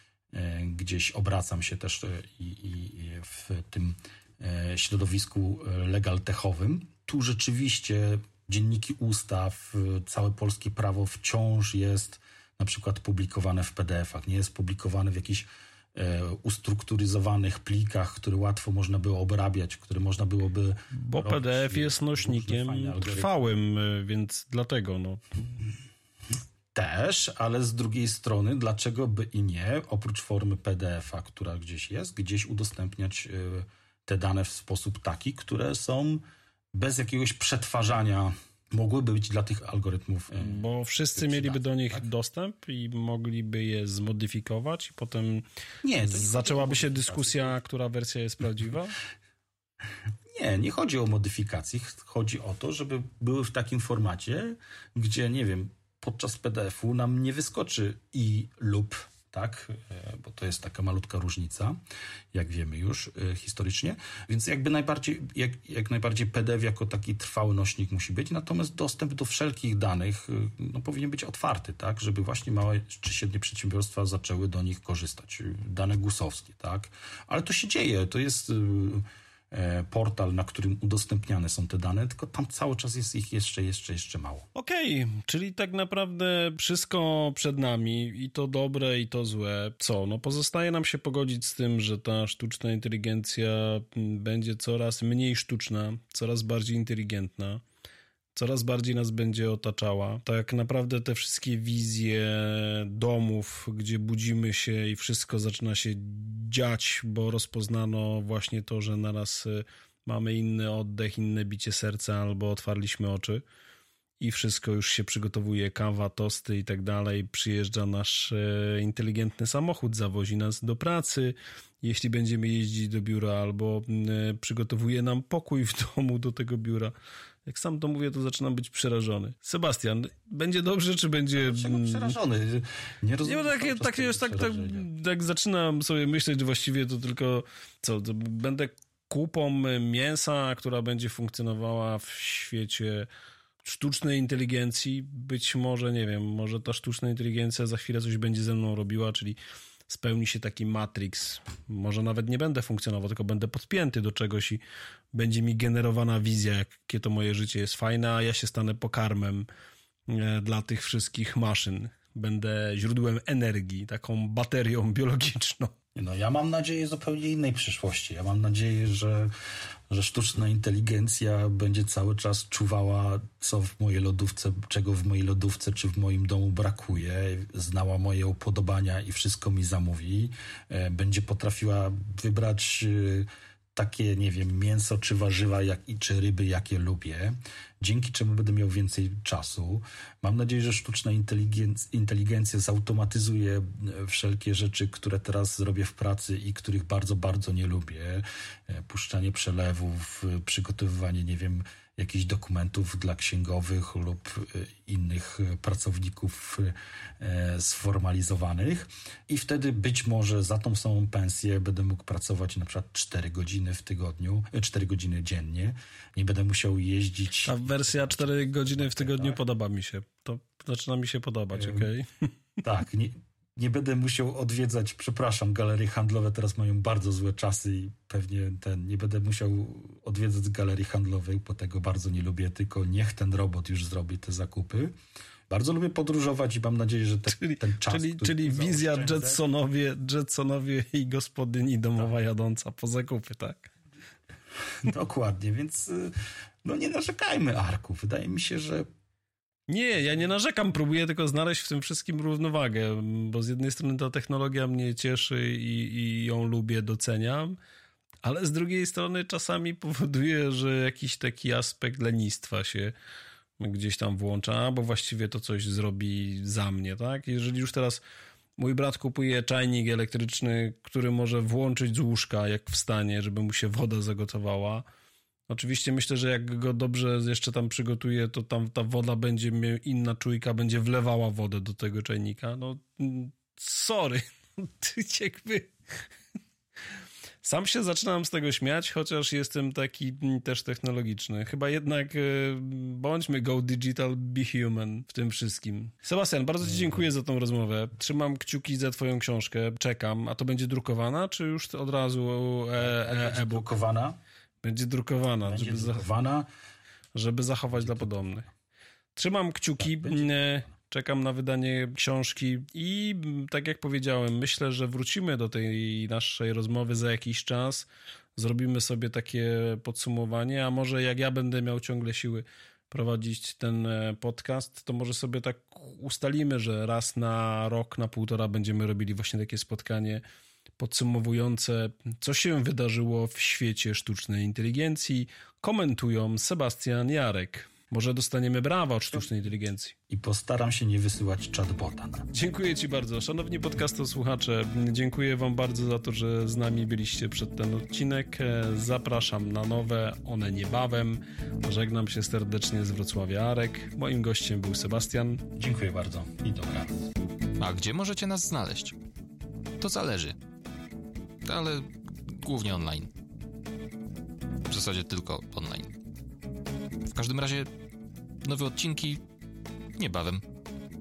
e, gdzieś obracam się też e, i, i w tym e, środowisku legal techowym. Tu rzeczywiście dzienniki ustaw, całe polskie prawo wciąż jest na przykład publikowane w PDF-ach, nie jest publikowane w jakichś e, ustrukturyzowanych plikach, które łatwo można było obrabiać, które można byłoby. Bo PDF jest nośnikiem trwałym, e, więc dlatego. No. Też, ale z drugiej strony, dlaczego by i nie, oprócz formy PDF-a, która gdzieś jest, gdzieś udostępniać e, te dane w sposób taki, które są bez jakiegoś przetwarzania mogłyby być dla tych algorytmów. E, Bo wszyscy mieliby do nich tak? dostęp i mogliby je zmodyfikować i potem nie, zaczęłaby się dyskusja, która wersja jest prawdziwa? Nie, Nie, nie chodzi o modyfikacje. Chodzi o to, żeby były w takim formacie, gdzie, nie wiem, podczas PDF-u nam nie wyskoczy i lub tak, e, bo to jest taka malutka różnica, jak wiemy już e, historycznie, więc jakby najbardziej, jak, jak najbardziej PDF jako taki trwały nośnik musi być, natomiast dostęp do wszelkich danych e, no, powinien być otwarty, tak, żeby właśnie małe czy średnie przedsiębiorstwa zaczęły do nich korzystać. Dane gusowskie, tak, ale to się dzieje, to jest portal, na którym udostępniane są te dane, tylko tam cały czas jest ich jeszcze, jeszcze, jeszcze mało. Okej, okay, czyli tak naprawdę wszystko przed nami i to dobre i to złe. Co? No pozostaje nam się pogodzić z tym, że ta sztuczna inteligencja będzie coraz mniej sztuczna, coraz bardziej inteligentna coraz bardziej nas będzie otaczała. Tak naprawdę te wszystkie wizje domów, gdzie budzimy się i wszystko zaczyna się dziać, bo rozpoznano właśnie to, że naraz y, mamy inny oddech, inne bicie serca albo otwarliśmy oczy i wszystko już się przygotowuje, kawa, tosty i tak dalej. Przyjeżdża nasz e, inteligentny samochód, zawozi nas do pracy, jeśli będziemy jeździć do biura, albo e, przygotowuje nam pokój w domu do tego biura. Jak sam to mówię, to zaczynam być przerażony. Sebastian, będzie dobrze, czy będzie... Dlaczego przerażony? Nie rozumiem. Nie, tak, tak, jest, tak, tak, tak zaczynam sobie myśleć, że właściwie to tylko co, to będę kupą mięsa, która będzie funkcjonowała w świecie sztucznej inteligencji. Być może, nie wiem, może ta sztuczna inteligencja za chwilę coś będzie ze mną robiła, czyli spełni się taki matrix. Może nawet nie będę funkcjonował, tylko będę podpięty do czegoś i będzie mi generowana wizja, jakie to moje życie jest fajne, a ja się stanę pokarmem e, dla tych wszystkich maszyn. Będę źródłem energii, taką baterią biologiczną. No, ja mam nadzieję zupełnie innej przyszłości. Ja mam nadzieję, że, że sztuczna inteligencja będzie cały czas czuwała, co w mojej lodówce, czego w mojej lodówce czy w moim domu brakuje, znała moje upodobania i wszystko mi zamówi. E, będzie potrafiła wybrać e, takie, nie wiem, mięso czy warzywa, jak, i czy ryby, jakie lubię, dzięki czemu będę miał więcej czasu. Mam nadzieję, że sztuczna inteligencja, inteligencja zautomatyzuje e, wszelkie rzeczy, które teraz zrobię w pracy i których bardzo, bardzo nie lubię. E, puszczanie przelewów, e, przygotowywanie, nie wiem, jakichś dokumentów dla księgowych lub e, innych e, pracowników e, sformalizowanych i wtedy być może za tą samą pensję będę mógł pracować na przykład 4 godziny w tygodniu, 4 godziny dziennie. Nie będę musiał jeździć. Ta wersja 4 godziny w tygodniu tak. podoba mi się. To zaczyna mi się podobać, okej? Okay? Tak, nie, nie będę musiał odwiedzać, przepraszam, galerie handlowe teraz mają bardzo złe czasy i pewnie ten, nie będę musiał odwiedzać galerii handlowej, bo tego bardzo nie lubię, tylko niech ten robot już zrobi te zakupy. Bardzo lubię podróżować i mam nadzieję, że te, czyli, ten czas. Czyli, czyli wizja Jetsonowie, Jetsonowie i gospodyni domowa tak. jadąca po zakupy, tak? Dokładnie, więc y, no nie narzekajmy, Arku. Wydaje mi się, że nie, ja nie narzekam, próbuję tylko znaleźć w tym wszystkim równowagę, bo z jednej strony ta technologia mnie cieszy i, i ją lubię, doceniam, ale z drugiej strony czasami powoduje, że jakiś taki aspekt lenistwa się gdzieś tam włącza, bo właściwie to coś zrobi za mnie, tak? Jeżeli już teraz mój brat kupuje czajnik elektryczny, który może włączyć z łóżka, jak wstanie, żeby mu się woda zagotowała, Oczywiście myślę, że jak go dobrze jeszcze tam przygotuje, to tam ta woda będzie inna czujka, będzie wlewała wodę do tego czajnika. No, mm, sorry. Jakby... Sam się zaczynam z tego śmiać, chociaż jestem taki mm, też technologiczny. Chyba jednak e, bądźmy go digital, be human w tym wszystkim. Sebastian, bardzo Ci dziękuję za tą rozmowę. Trzymam kciuki za Twoją książkę, czekam. A to będzie drukowana, czy już od razu e, e, e-book? Drukowana. Będzie drukowana. Będzie żeby drukowana. żeby zachować dla podobnych. Trzymam kciuki. Tak, e, czekam na wydanie książki i tak jak powiedziałem, myślę, że wrócimy do tej naszej rozmowy za jakiś czas. Zrobimy sobie takie podsumowanie, a może jak ja będę miał ciągle siły prowadzić ten e, podcast, to może sobie tak ustalimy, że raz na rok, na półtora będziemy robili właśnie takie spotkanie podsumowujące, co się wydarzyło w świecie sztucznej inteligencji, komentują Sebastian Jarek. Może dostaniemy brawa od sztucznej inteligencji. I postaram się nie wysyłać chatbota. Dziękuję Ci bardzo. Szanowni podcastu słuchacze, dziękuję Wam bardzo za to, że z nami byliście przed ten odcinek. Zapraszam na nowe, one niebawem. Żegnam się serdecznie z Wrocławia Arek. Moim gościem był Sebastian. Dziękuję bardzo i dobranoc. A gdzie możecie nas znaleźć? To zależy. Ale głównie online. W zasadzie tylko online. W każdym razie nowe odcinki niebawem.